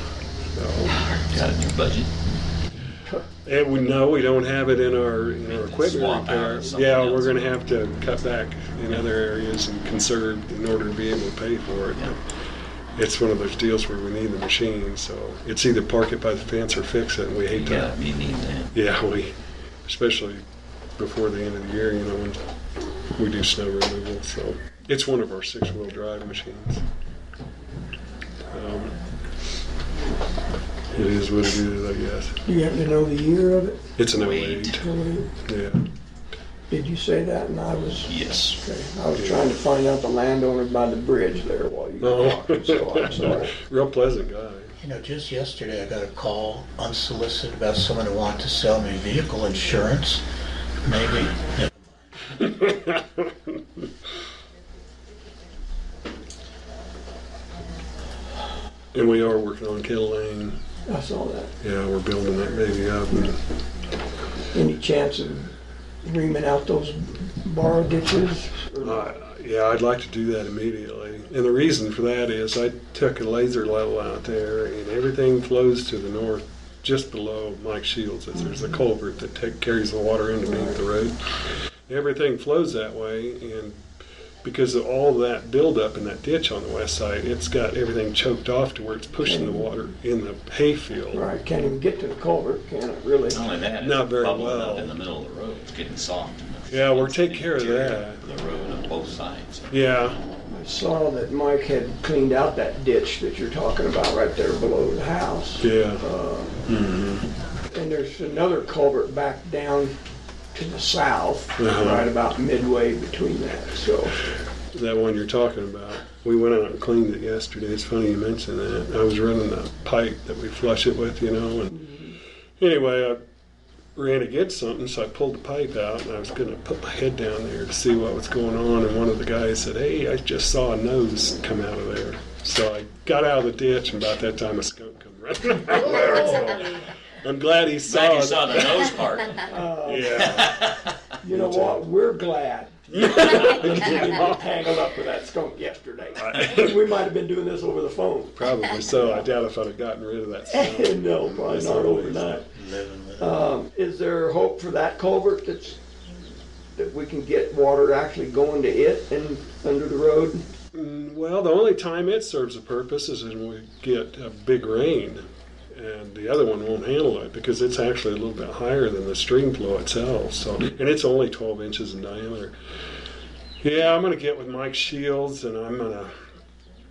So, Got a new budget. and we know we don't have it in our, in our equipment Swap out repair. something Yeah, we're else. gonna have to cut back in other areas and conserve in order to be able to pay for it. Yeah. But It's one of those deals where we need the machine, so it's either park it by the fence or fix it, and we hate that. Yeah, you need that. Yeah, we, especially before the end of the year, you know, when we do snow removal, so it's one of our six-wheel drive machines. Um, It is what it is, I guess. Do you happen to know the year of it? It's an Wait. 08, yeah. Did you say that and I was? Yes. Okay, I was trying to find out the landowner by the bridge there while you were talking, so I'm sorry. Oh, real pleasant guy. You know, just yesterday I got a call unsolicited about someone who wanted to sell me vehicle insurance. Maybe, And we are working on Kettle Lane, I saw that. yeah, we're building that baby up. and- Any chance of reaming out those borrow ditches? Uh, yeah, I'd like to do that immediately. And the reason for that is I took a laser level out there and everything flows to the north just below Mike Shields. As there's a culvert that take, carries the water underneath the road. Everything flows that way and because of all that buildup in that ditch on the west side, it's got everything choked off to where it's pushing the water in the hayfield. Right, can't even get to the culvert, can it really? Not only that, it's Not very bubbling well. up in the middle of the road. It's getting soft. in the- Yeah, we'll it's take the care of interior that. of The road on both sides. Yeah, I saw that Mike had cleaned out that ditch that you're talking about right there below the house. Uh, yeah. Mm-hmm. And there's another culvert back down to the south, Uh-huh. right about midway between that, so. That one you're talking about. We went out and cleaned it yesterday. It's funny you mentioned that. I was running the pipe that we flush it with, you know, and anyway, I ran against something, so I pulled the pipe out and I was going to put my head down there to see what was going on. And one of the guys said, Hey, I just saw a nose come out of there. So I got out of the ditch, and about that time, a skunk come running out of there. So I'm glad he saw Oh. Glad you it. saw the nose part. Yeah. You know what, we're glad that we didn't get tangled up with that skunk yesterday. We might have been doing this over the phone. Probably so. I doubt if I'd have gotten rid of that skunk. No, probably not overnight. living with Um, Is there hope for that culvert that's, that we can get water actually going to it and under the road? Mm, Well, the only time it serves a purpose is when we get a big rain, and the other one won't handle it because it's actually a little bit higher than the stream flow itself. So, and it's only 12 inches in diameter. Yeah, I'm gonna get with Mike Shields, and I'm gonna